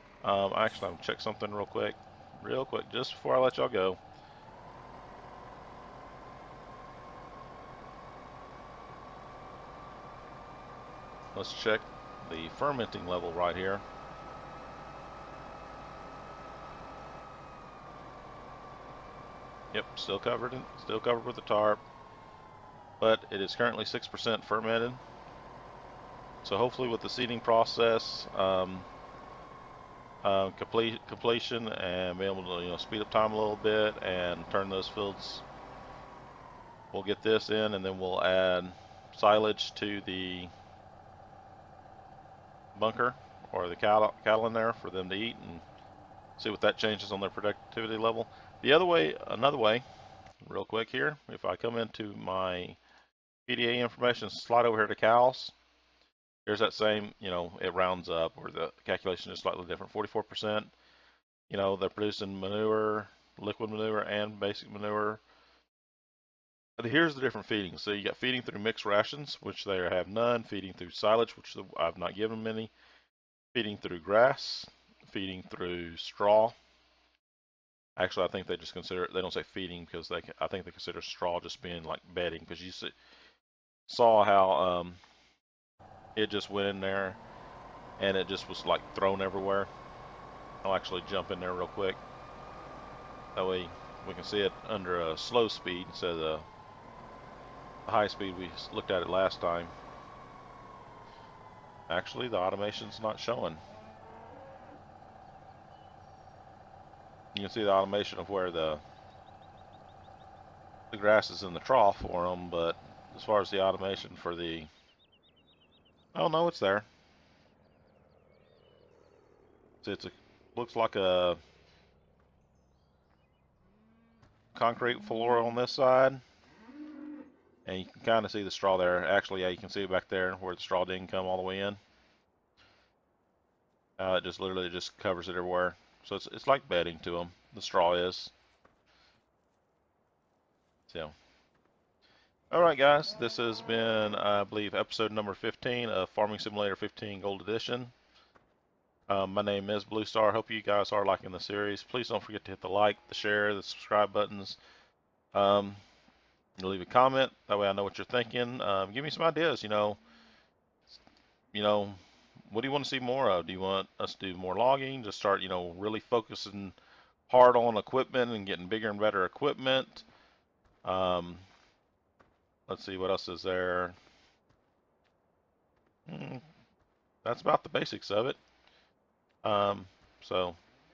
Um, actually, I'm check something real quick. Real quick, just before I let y'all go. Let's check the fermenting level right here. Yep, still covered in, still covered with the tarp. But it is currently 6% fermented. So hopefully with the seeding process, um, uh, complete, completion and be able to you know speed up time a little bit and turn those fields. We'll get this in and then we'll add silage to the bunker or the cattle, cattle in there for them to eat and see what that changes on their productivity level. The other way, another way, real quick here, if I come into my PDA information, slide over here to cows, there's that same, you know, it rounds up or the calculation is slightly different, 44%. You know, they're producing manure, liquid manure, and basic manure. But here's the different feedings. So you got feeding through mixed rations, which they have none, feeding through silage, which I've not given them any, feeding through grass, feeding through straw. Actually, I think they just consider they don't say feeding because they I think they consider straw just being like bedding because you see, saw how um, it just went in there and it just was like thrown everywhere. I'll actually jump in there real quick. That way we can see it under a slow speed instead of the high speed we looked at it last time. Actually, the automation's not showing. You can see the automation of where the the grass is in the trough for them, but as far as the automation for the Oh no, it's there. It's a looks like a concrete floor on this side. And you can kind of see the straw there. Actually, yeah, you can see it back there where the straw didn't come all the way in. Uh, it just literally just covers it everywhere. So it's, it's like bedding to them. The straw is. So. Alright guys, this has been, I believe, episode number 15 of Farming Simulator 15 Gold Edition. Um, my name is Bluestarr. Hope you guys are liking the series. Please don't forget to hit the like, the share, the subscribe buttons. Um, leave a comment. That way I know what you're thinking. Um, give me some ideas. You know, you know, what do you want to see more of? Do you want us to do more logging? Just start, you know, really focusing hard on equipment and getting bigger and better equipment. Um, Let's see, what else is there? Hmm, that's about the basics of it. Um, so,